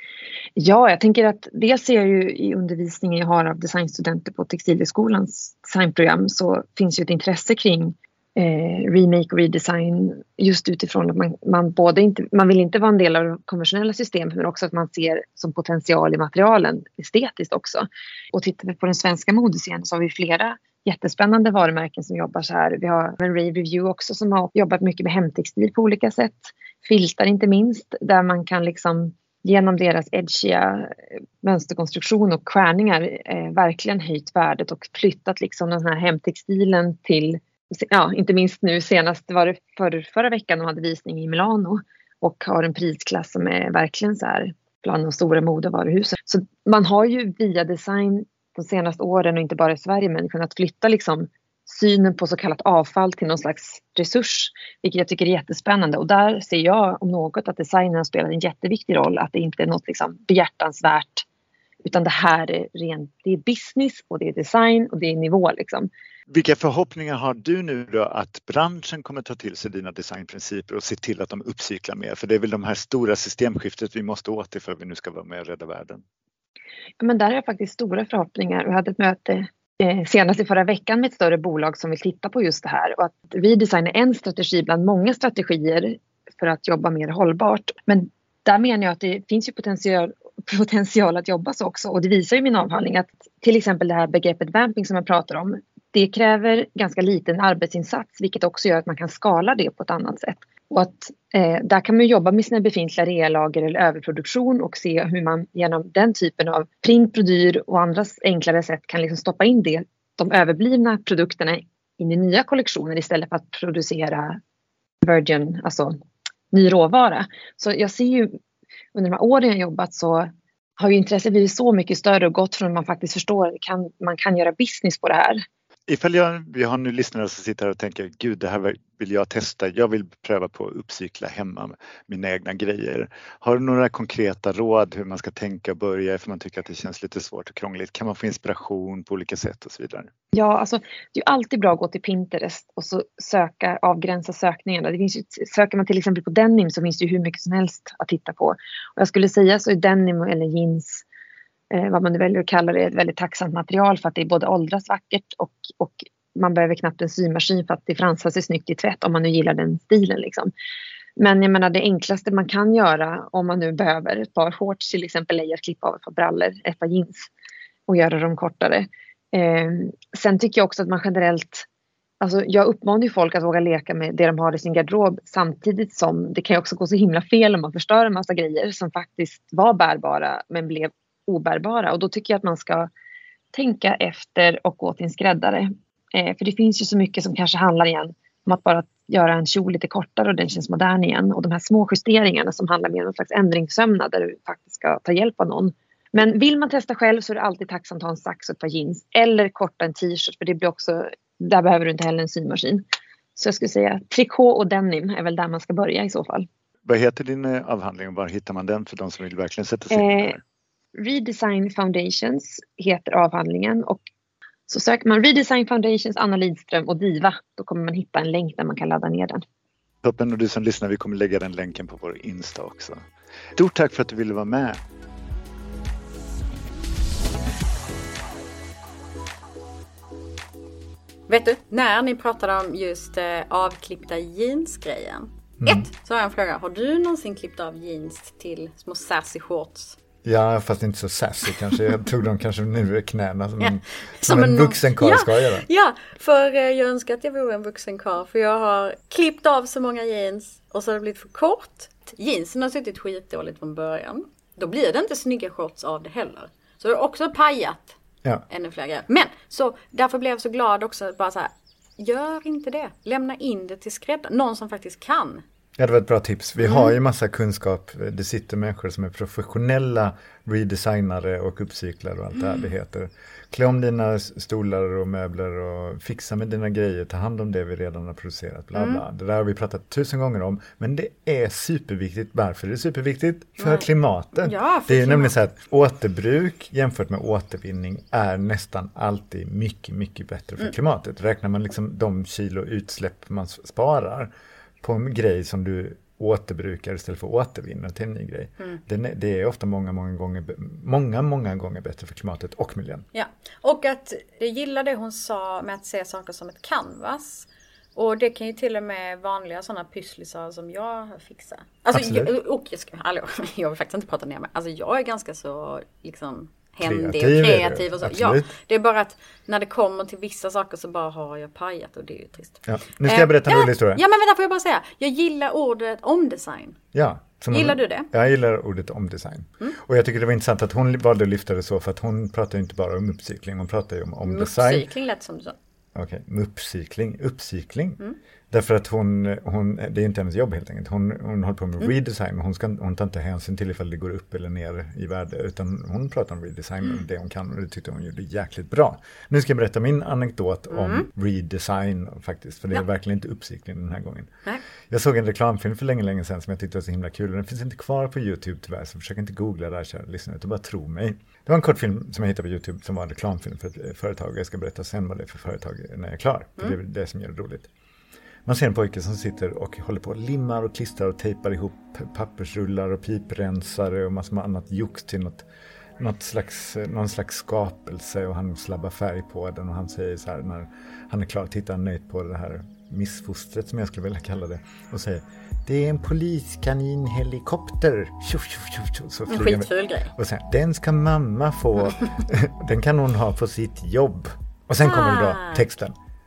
Ja, jag tänker att dels ser jag ju i undervisningen jag har av designstudenter på Textilhögskolans designprogram så finns ju ett intresse kring eh, remake och redesign just utifrån att man, man både inte, man vill inte vara en del av det konventionella systemet men också att man ser som potential i materialen estetiskt också. Och tittar vi på den svenska modescenen så har vi flera jättespännande varumärken som jobbar så här. Vi har en Rave Review också som har jobbat mycket med hemtextil på olika sätt. Filtar inte minst där man kan liksom genom deras edgiga eh, mönsterkonstruktion och skärningar eh, verkligen höjt värdet och flyttat liksom den här hemtextilen till ja, inte minst nu senast var det för, förra veckan de hade visning i Milano och har en prisklass som är verkligen så här bland de stora modevaruhusen. Så man har ju via design de senaste åren och inte bara i Sverige men kunnat flytta liksom synen på så kallat avfall till någon slags resurs, vilket jag tycker är jättespännande. Och där ser jag om något att designen spelar en jätteviktig roll, att det inte är något liksom behjärtansvärt utan det här är rent, det är business och det är design och det är nivå liksom. Vilka förhoppningar har du nu då att branschen kommer ta till sig dina designprinciper och se till att de uppcyklar mer? För det är väl de här stora systemskiftet vi måste åt för att vi nu ska vara med och rädda världen. Ja, men där har jag faktiskt stora förhoppningar. Vi hade ett möte eh, senast i förra veckan med ett större bolag som vill titta på just det här och att vi designar en strategi bland många strategier för att jobba mer hållbart. Men där menar jag att det finns ju potential, potential att jobba så också och det visar ju min avhandling att till exempel det här begreppet vamping som jag pratar om det kräver ganska liten arbetsinsats vilket också gör att man kan skala det på ett annat sätt. Och att, eh, där kan man jobba med sina befintliga realager eller överproduktion och se hur man genom den typen av print, brodyr och andra enklare sätt kan liksom stoppa in det, de överblivna produkterna in i nya kollektioner istället för att producera virgin, alltså ny råvara. Så jag ser ju under de här åren jag jobbat så har ju intresset blivit så mycket större och gått från att man faktiskt förstår att man kan göra business på det här Ifall jag, vi har nu lyssnare som sitter här och tänker gud det här vill jag testa, jag vill pröva på att uppcykla hemma mina egna grejer. Har du några konkreta råd hur man ska tänka och börja för man tycker att det känns lite svårt och krångligt? Kan man få inspiration på olika sätt och så vidare? Ja, alltså det är alltid bra att gå till Pinterest och så söka, avgränsa sökningarna. Det finns ju, söker man till exempel på denim så finns det ju hur mycket som helst att titta på. Och jag skulle säga så är denim eller jeans eh, vad man nu väljer att kalla det, ett väldigt tacksamt material för att det är både åldras vackert och, och man behöver knappt en symaskin för att det fransar sig snyggt i tvätt om man nu gillar den stilen. Liksom. Men jag menar det enklaste man kan göra om man nu behöver ett par shorts till exempel är att klippa av ett par brallor, ett par jeans och göra dem kortare. Eh, sen tycker jag också att man generellt Alltså jag uppmanar ju folk att våga leka med det de har i sin garderob samtidigt som det kan ju också gå så himla fel om man förstör en massa grejer som faktiskt var bärbara men blev obärbara och då tycker jag att man ska tänka efter och gå till en skräddare. Eh, för det finns ju så mycket som kanske handlar igen om att bara göra en kjol lite kortare och den känns modern igen. Och de här små justeringarna som handlar mer om en slags ändringssömnad där du faktiskt ska ta hjälp av någon Men vill man testa själv så är det alltid tacksamt att ha en sax och ett par jeans. Eller korta en t-shirt för det blir också, där behöver du inte heller en symaskin. Så jag skulle säga trikå och denim är väl där man ska börja i så fall. Vad heter din eh, avhandling och var hittar man den för de som vill verkligen sätta sig in i eh, Redesign Foundations heter avhandlingen och så söker man Redesign Foundations, Anna Lidström och Diva. Då kommer man hitta en länk där man kan ladda ner den. Toppen och du som lyssnar, vi kommer lägga den länken på vår Insta också. Stort tack för att du ville vara med. Vet du, när ni pratade om just eh, avklippta jeans-grejen. Mm. Ett, så har jag en fråga. Har du någonsin klippt av jeans till små sassy shorts? Ja, fast inte så sassy kanske. Jag tog dem kanske nu i knäna som, ja. en, som, som en, en vuxen karl ja, ska göra. Ja, för eh, jag önskar att jag vore en vuxen karl. För jag har klippt av så många jeans och så har det blivit för kort. Jeansen har suttit skitdåligt från början. Då blir det inte snygga shorts av det heller. Så det har också pajat ja. ännu fler grejer. Men så därför blev jag så glad också. Bara så här, gör inte det. Lämna in det till skräddaren. Någon som faktiskt kan. Ja, det var ett bra tips. Vi mm. har ju massa kunskap. Det sitter människor som är professionella redesignare och uppcyklare och allt mm. det här det heter. Klä om dina stolar och möbler och fixa med dina grejer, ta hand om det vi redan har producerat. Bla, bla. Mm. Det där har vi pratat tusen gånger om, men det är superviktigt. Varför är det superviktigt? För Nej. klimatet. Ja, för det är klimat. nämligen så att återbruk jämfört med återvinning är nästan alltid mycket, mycket bättre för mm. klimatet. Räknar man liksom de kilo utsläpp man sparar på en grej som du återbrukar istället för att återvinna till en ny grej. Mm. Det, det, är ofta många, många gånger, många, många gånger bättre för klimatet och miljön. Ja, och att jag gillar det hon sa med att se saker som ett canvas. Och det kan ju till och med vanliga sådana pysslisar som jag fixar. Alltså, jag, och jag, ska, hallå, jag vill faktiskt inte prata ner mig. Alltså jag är ganska så liksom händig kreativ och kreativ och så. Ja, det är bara att när det kommer till vissa saker så bara har jag pajat och det är ju trist. Ja. Nu ska jag berätta en eh, rolig historia. Ja men vänta får jag bara säga. Jag gillar ordet omdesign. Ja. Gillar du det? Jag gillar ordet omdesign. Mm. Och jag tycker det var intressant att hon valde att lyfta det så för att hon pratar inte bara om uppcykling, hon pratar ju om omdesign. Uppcykling lät som du sa. Okej, okay. uppcykling, uppcykling. Mm. Därför att hon, hon, det är inte hennes jobb helt enkelt. Hon, hon håller på med mm. redesign hon, ska, hon tar inte hänsyn till ifall det går upp eller ner i värde. Utan hon pratar om redesign och mm. det hon kan och det tyckte hon gjorde jäkligt bra. Nu ska jag berätta min anekdot mm. om redesign faktiskt. För det är ja. verkligen inte uppsiktning den här gången. Nej. Jag såg en reklamfilm för länge, länge sedan som jag tyckte var så himla kul. Den finns inte kvar på YouTube tyvärr så försök inte googla där kära lyssnare utan bara tro mig. Det var en kortfilm som jag hittade på YouTube som var en reklamfilm för ett företag. Jag ska berätta sen vad det är för företag när jag är klar. Mm. Det är det som gör det roligt. Man ser en pojke som sitter och håller på och limmar och klistrar och tejpar ihop pappersrullar och piprensare och massor med annat jox till något, något slags, någon slags skapelse och han slabbar färg på den och han säger så här när han är klar, tittar nöjt på det här missfostret som jag skulle vilja kalla det och säger det är en poliskaninhelikopter. en skitful grej. Och sen, den ska mamma få, den kan hon ha på sitt jobb. Och sen kommer då ah. texten.